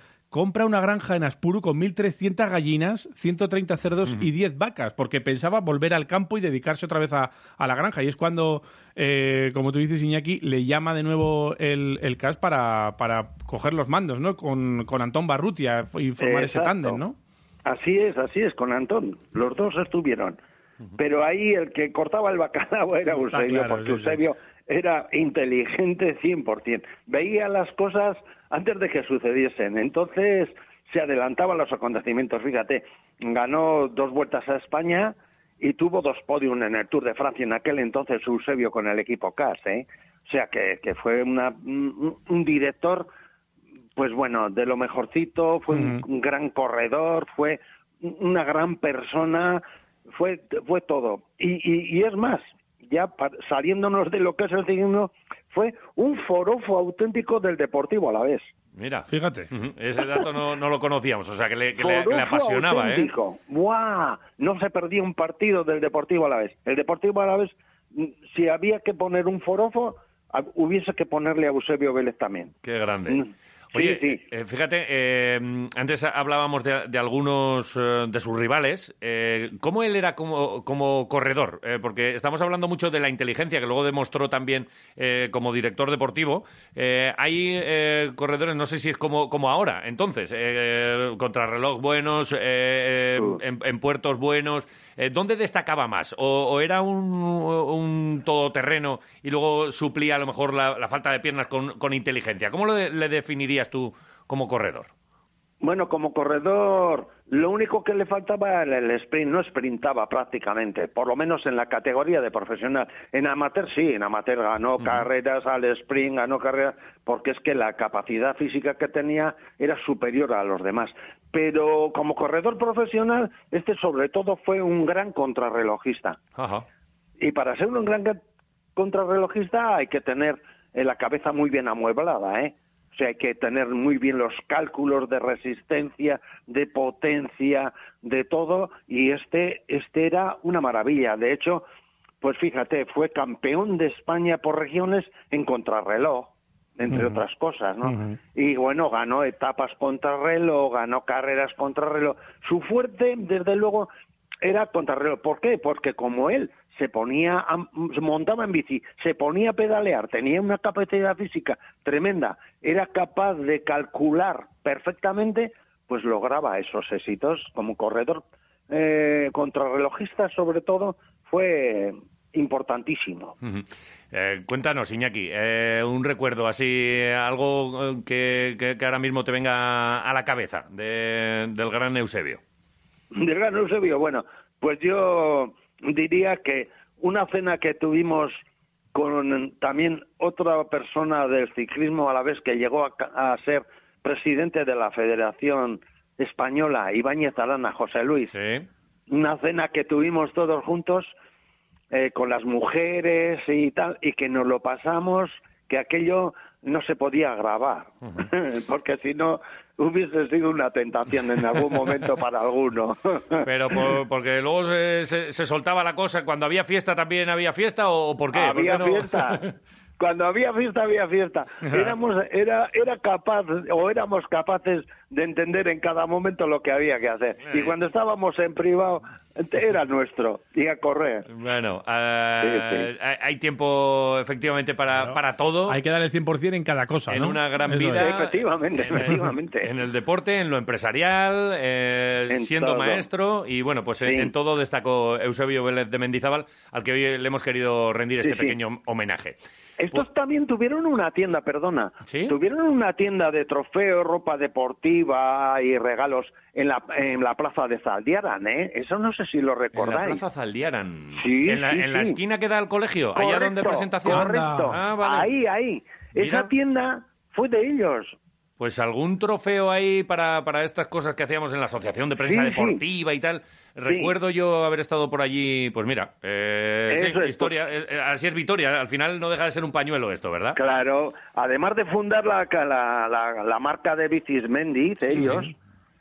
compra una granja en Aspuru con 1.300 gallinas, 130 cerdos y 10 vacas, porque pensaba volver al campo y dedicarse otra vez a, a la granja. Y es cuando, eh, como tú dices, Iñaki, le llama de nuevo el, el CAS para, para coger los mandos, ¿no? Con, con Antón Barrutia y formar ese tándem, ¿no? Así es, así es, con Antón. Los dos estuvieron. Pero ahí el que cortaba el bacalao era Eusebio, claro, porque sí, sí. Eusebio era inteligente 100%. Veía las cosas antes de que sucediesen. Entonces se adelantaban los acontecimientos. Fíjate, ganó dos vueltas a España y tuvo dos podios en el Tour de Francia en aquel entonces Eusebio con el equipo CAS. ¿eh? O sea que, que fue una, un, director pues bueno, de lo mejorcito, fue un, un gran corredor, fue una gran persona, fue, fue todo. Y, y, y es más, ya saliéndonos de lo que es el ciclismo, fue un forofo auténtico del deportivo a la vez. Mira. Fíjate. Ese dato no, no lo conocíamos, o sea, que le, que le- que le Forofo apasionaba, ¿eh? auténtico. ¡Buah! No se perdía un partido del deportivo a la vez. El deportivo a la vez, mm, si había que poner un forofo, hubiese que ponerle a Eusebio Vélez también. Qué grande. Mm. Oye, sí. eh, fíjate, eh, antes hablábamos de, de algunos eh, de sus rivales. ¿Cómo él era como, como corredor? Porque estamos hablando mucho de la inteligencia, que luego demostró también como director deportivo. Hay eh, corredores, no sé si es como, como ahora, entonces, contrarreloj buenos, en, en puertos buenos. ¿Dónde destacaba más? ¿O, o era un, un todoterreno y luego suplía a lo mejor la, la falta de piernas con, con inteligencia? ¿Cómo lo le tú como corredor? Bueno, como corredor, lo único que le faltaba era el sprint, no sprintaba prácticamente, por lo menos en la categoría de profesional. En amateur sí, en amateur ganó carreras al sprint, ganó carreras, porque es que la capacidad física que tenía era superior a los demás. Pero como corredor profesional, este sobre todo fue un gran contrarrelojista. Y para ser un gran contrarrelojista hay que tener eh, la cabeza muy bien amueblada, ¿eh? O sea, hay que tener muy bien los cálculos de resistencia, de potencia, de todo, y este, este era una maravilla. De hecho, pues fíjate, fue campeón de España por regiones en contrarreloj, entre otras cosas, ¿no? Y bueno, ganó etapas contrarreloj, ganó carreras contrarreloj. Su fuerte, desde luego, era contrarreloj. ¿Por qué? Porque como él se ponía, a- se montaba en bici, se ponía a pedalear, tenía una capacidad física tremenda, era capaz de calcular perfectamente, pues lograba esos éxitos como corredor eh, contrarrelojista, sobre todo, fue importantísimo. Eh, cuéntanos, Iñaki, eh, un recuerdo así, algo eh, que, que- que ahora mismo te venga a la cabeza de- del gran Eusebio. Del gran Eusebio, bueno, pues yo diría que una cena que tuvimos con también otra persona del ciclismo a la vez que llegó a, a ser presidente de la Federación Española, Ibáñez Arana, José Luis, Sí. una cena que tuvimos todos juntos eh, con las mujeres y tal, y que nos lo pasamos, que aquello no se podía grabar, porque si no hubiese sido una tentación en algún momento para alguno. Pero por- porque luego se, se- se soltaba la cosa, cuando había fiesta también había fiesta o por qué? ¿Por había qué no? fiesta. Cuando había fiesta, había fiesta. Éramos, era, era capaz, o éramos capaces de entender en cada momento lo que había que hacer. Eh. Y cuando estábamos en privado, era nuestro, y a correr. Bueno, Sí, sí. hay- tiempo efectivamente para, Claro. para todo. Hay que dar el 100% en cada cosa, en ¿no? una gran Eso vida. es. Efectivamente, en el- efectivamente. En el deporte, en lo empresarial, eh, En siendo todo. maestro y bueno, pues en, Sí. en todo destacó Eusebio Vélez de Mendizábal, al que hoy le hemos querido rendir Sí, este sí. pequeño homenaje. Estos también tuvieron una tienda, perdona. ¿Sí? Tuvieron una tienda de trofeos, ropa deportiva y regalos en la, en la plaza de Zaldiaran, ¿eh? Eso no sé si lo En la recordáis. Plaza Zaldiaran. Sí, en la, sí, en la sí. esquina que da al colegio, allá donde presentación. Correcto. Ah, vale. Ahí, ahí. Mira. Esa tienda fue de ellos. Pues algún trofeo ahí para, para estas cosas que hacíamos en la Asociación de Prensa Sí, sí. Deportiva y tal. Recuerdo yo haber estado por allí, pues mira, eh, sí, Eso es, historia, eh, eh, así es Vitoria, al final no deja de ser un pañuelo esto, ¿verdad? Claro, además de fundar la, la, la, la marca de bicis Mendiz, ellos, sí.